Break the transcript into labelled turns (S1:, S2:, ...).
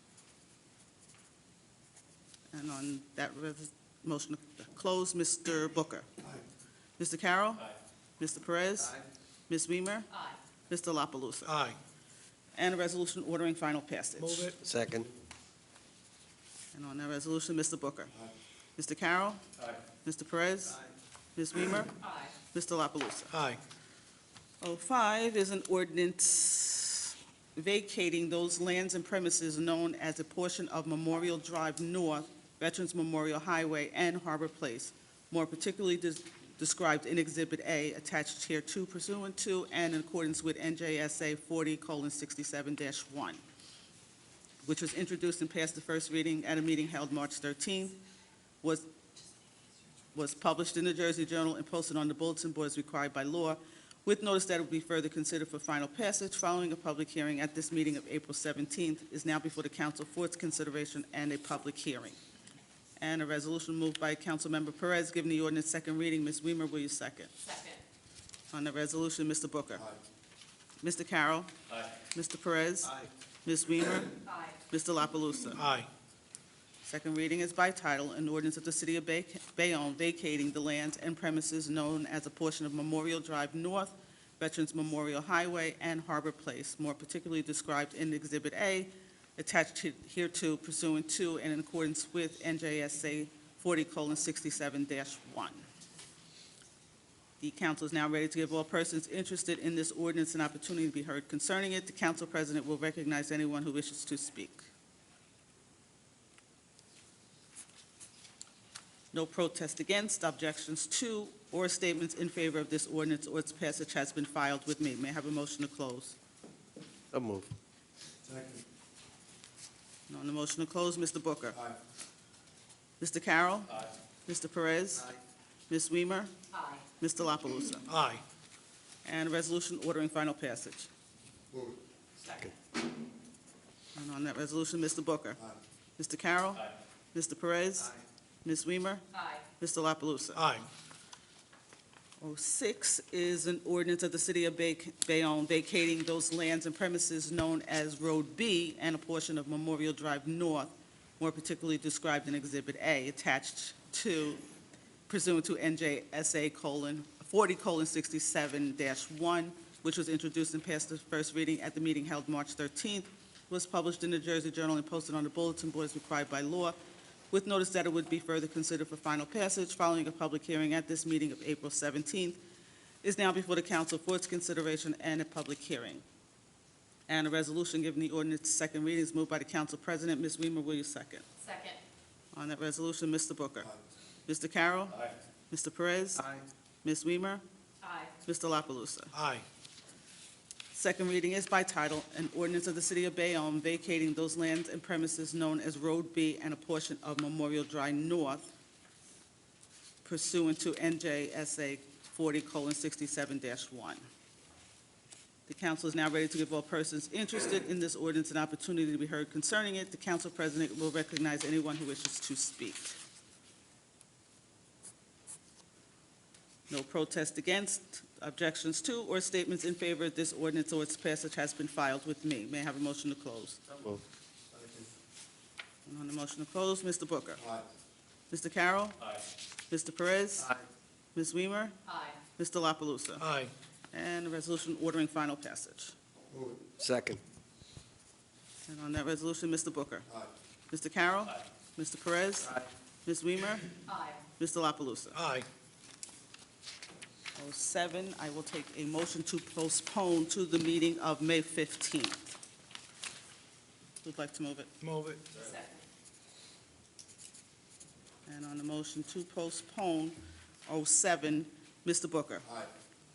S1: And on that res- motion to close, Mr. Booker. Mr. Carroll. Aye. Mr. Perez. Aye. Ms. Weimer. Aye. Mr. La Palusa.
S2: Aye.
S1: And a resolution ordering final passage.
S2: Move it.
S3: Second.
S1: And on that resolution, Mr. Booker. Aye. Mr. Carroll. Aye. Mr. Perez. Aye. Ms. Weimer. Aye. Mr. La Palusa.
S2: Aye.
S1: Oh, five is an ordinance vacating those lands and premises known as a portion of Memorial Drive North, Veterans Memorial Highway, and Harbor Place, more particularly des- described in Exhibit A, attached here to pursuant to and in accordance with NJSA 40:67-1, which was introduced and passed the first reading at a meeting held March 13th, was, was published in the Jersey Journal and posted on the bulletin board as required by law, with notice that it will be further considered for final passage following a public hearing at this meeting of April 17th, is now before the council for its consideration and a public hearing. And a resolution moved by Councilmember Perez, giving the ordinance second reading. Ms. Weimer, will you second?
S4: Second.
S1: On the resolution, Mr. Booker. Mr. Carroll. Mr. Perez.
S2: Aye.
S1: Ms. Weimer.
S4: Aye.
S1: Mr. La Palusa.
S2: Aye.
S1: Second reading is by title, an ordinance of the City of Bay- Bayonne vacating the lands and premises known as a portion of Memorial Drive North, Veterans Memorial Highway, and Harbor Place, more particularly described in Exhibit A, attached he- hereto pursuant to and in accordance with NJSA 40:67-1. The council is now ready to give all persons interested in this ordinance an opportunity to be heard concerning it. The council president will recognize anyone who wishes to speak. No protest against, objections to, or statements in favor of this ordinance or its passage has been filed with me. May I have a motion to close?
S3: So move.
S1: And on the motion to close, Mr. Booker. Aye. Mr. Carroll. Aye. Mr. Perez. Aye. Ms. Weimer.
S4: Aye.
S1: Mr. La Palusa.
S2: Aye.
S1: And a resolution ordering final passage.
S4: Second.
S1: And on that resolution, Mr. Booker. Aye. Mr. Carroll. Aye. Mr. Perez. Aye. Ms. Weimer.
S4: Aye.
S1: Mr. La Palusa.
S2: Aye.
S1: 06 is an ordinance of the City of Bay- Bayonne vacating those lands and premises known as Road B and a portion of Memorial Drive North, more particularly described in Exhibit A, attached to pursuant to NJSA colon, 40:67-1, which was introduced and passed the first reading at the meeting held March 13th, was published in the Jersey Journal and posted on the bulletin board as required by law, with notice that it would be further considered for final passage following a public hearing at this meeting of April 17th, is now before the council for its consideration and a public hearing. And a resolution giving the ordinance second reading is moved by the council president. Ms. Weimer, will you second?
S4: Second.
S1: On that resolution, Mr. Booker. Mr. Carroll. Mr. Perez. Ms. Weimer.
S4: Aye.
S1: Mr. La Palusa.
S2: Aye.
S1: Second reading is by title, an ordinance of the City of Bayonne vacating those lands and premises known as Road B and a portion of Memorial Drive North pursuant to NJSA 40:67-1. The council is now ready to give all persons interested in this ordinance an opportunity to be heard concerning it. The council president will recognize anyone who wishes to speak. No protest against, objections to, or statements in favor of this ordinance or its passage has been filed with me. May I have a motion to close?
S3: So move.
S1: And on the motion to close, Mr. Booker. Mr. Carroll. Mr. Perez. Ms. Weimer.
S4: Aye.
S1: Mr. La Palusa.
S2: Aye.
S1: And a resolution ordering final passage.
S3: Second.
S1: And on that resolution, Mr. Booker. Mr. Carroll. Mr. Perez. Ms. Weimer.
S4: Aye.
S1: Mr. La Palusa.
S2: Aye.
S1: 07, I will take a motion to postpone to the meeting of May 15th. Who'd like to move it?
S2: Move it.
S4: Second.
S1: And on the motion to postpone 07, Mr. Booker. Aye.